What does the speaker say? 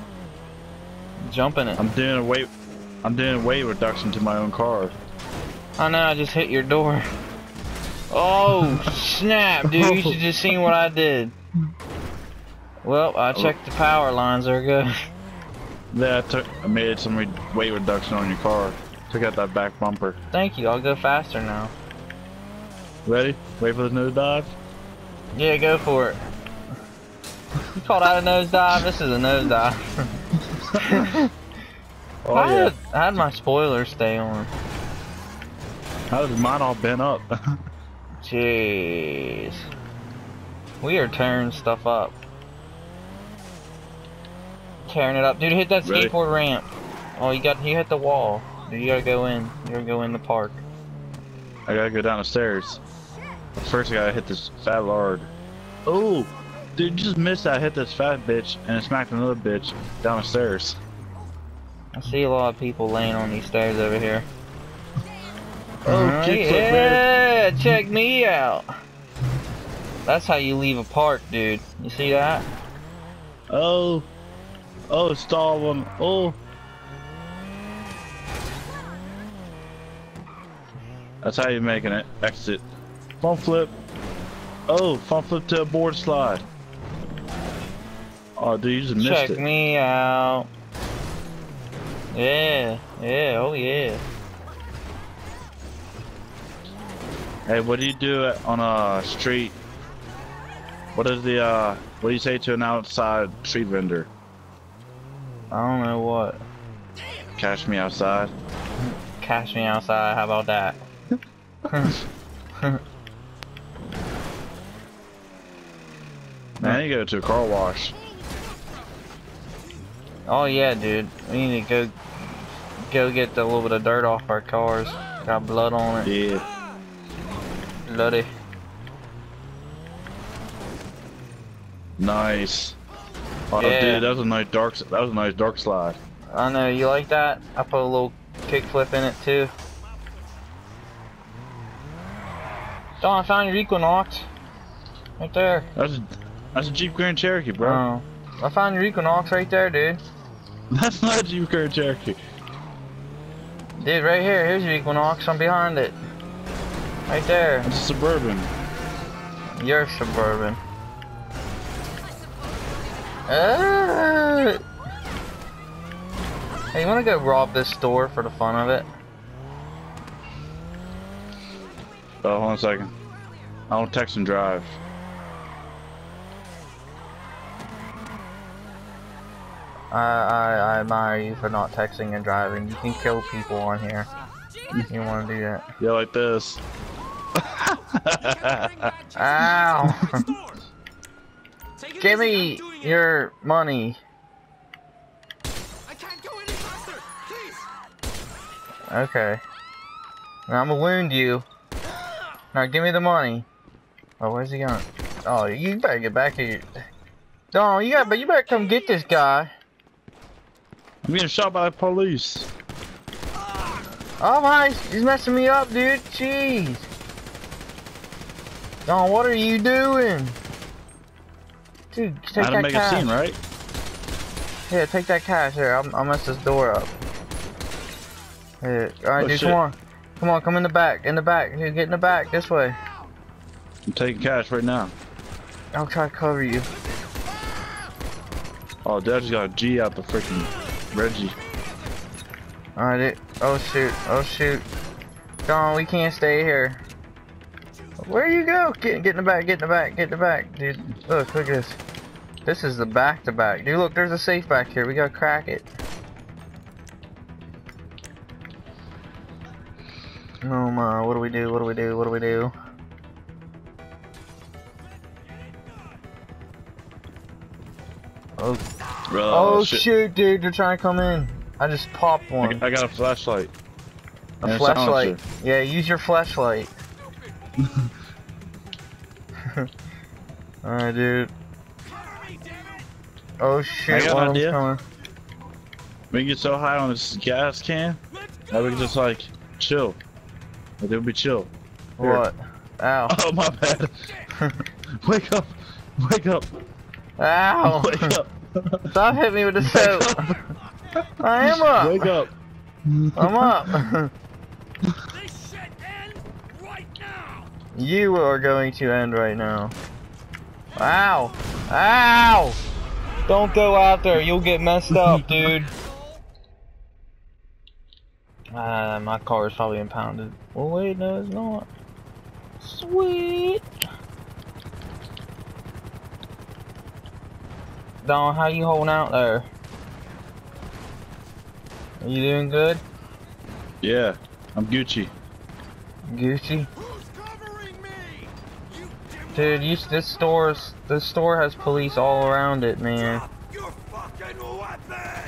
Jumping it. I'm doing a weight. I'm doing a weight reduction to my own car. I know, I just hit your door. Oh, snap, dude. You should just seen what I did. Well, I oh. checked the power lines. They're good. Yeah, I took. I made some re weight reduction on your car. Took out that back bumper. Thank you. I'll go faster now. Ready? Wait for the nose dive. Yeah, go for it. You called out a nosedive? This is a nose dive. Oh how, yeah. did, how did my spoilers stay on? How does mine all bent up? Jeez. We are tearing stuff up. Tearing it up. Dude, hit that Ready? skateboard ramp. Oh, you got you hit the wall. Dude, you gotta go in. You gotta go in the park. I gotta go down the stairs. First, I gotta hit this fat lard. Oh, dude, just missed. that. I hit this fat bitch and it smacked another bitch down the stairs. I see a lot of people laying on these stairs over here. Oh, man. yeah, check me out. That's how you leave a park, dude. You see that? Oh, oh, stall one. Oh. That's how you're making it. Exit. Front flip. Oh, front flip to a board slide. Oh, dude, you just missed Check it. me out. Yeah, yeah, oh yeah. Hey, what do you do on a street? What is the uh? What do you say to an outside street vendor? I don't know what. Cash me outside. Cash me outside, how about that? Man, you go to a car wash. Oh yeah, dude. We need to go go get the little bit of dirt off our cars. Got blood on it. Yeah. Bloody. Nice. Oh, Yeah. dude, that was a nice dark. That was a nice dark slide. I know, you like that? I put a little kickflip in it too. Don, I found your Equinox. Right there. That's a, that's a Jeep Grand Cherokee, bro. Oh. I found your Equinox right there, dude. That's not a Jeep Grand Cherokee. Dude, right here. Here's your Equinox. I'm behind it. Right there. It's a Suburban. You're suburban. Uh, hey, you wanna go rob this store for the fun of it? Oh, hold on a second. I don't text and drive. I, I, I admire you for not texting and driving. You can kill people on here. If you want to do that. Yeah, like this. Ow! Give me your money. Okay. Now I'm gonna wound you. Now give me the money. Oh, where's he going? Oh, you better get back here. No, you got, but you better come get this guy. I'm getting shot by the police. Oh my, he's messing me up, dude. Jeez. Don, what are you doing? Dude, take How to that make cash. a scene, right? Here, take that cash. Here, I'll, I'll mess this door up. Here, alright, Oh, dude, shit. come on. Come on, come in the back. In the back. Here, get in the back. This way. I'm taking cash right now. I'll try to cover you. Oh, Dad just got a G out the freaking Reggie. Alright, dude. Oh shoot. Oh shoot. Don, we can't stay here. Where you go? Get, get in the back. Get in the back. Get in the back, dude. Look, look at this. This is the back to back. Dude, look, there's a safe back here. We gotta crack it. Oh my, what do we do? What do we do? What do we do? Oh, Oh, oh shoot. dude, they're trying to come in. I just popped one. I got a flashlight. A and flashlight. silencer. Yeah, use your flashlight. Alright, dude. Oh shit, I got one an of them's idea. coming. We can get so high on this gas can that we can just like chill. Like, it would be chill. Here. What? Ow. Oh my bad. Wake up! Wake up! Ow! Wake up! Stop hitting me with the soap. I am up. Wake up! I'm up. This shit ends right now. You are going to end right now. Ow! Ow! Don't go out there. You'll get messed up, dude. Ah, my car is probably impounded. Well, wait, no, it's not. Sweet. Don, how you holding out there? Are you doing good, Yeah, I'm Gucci. Gucci? Dude, you, this store's this store has police all around it, man.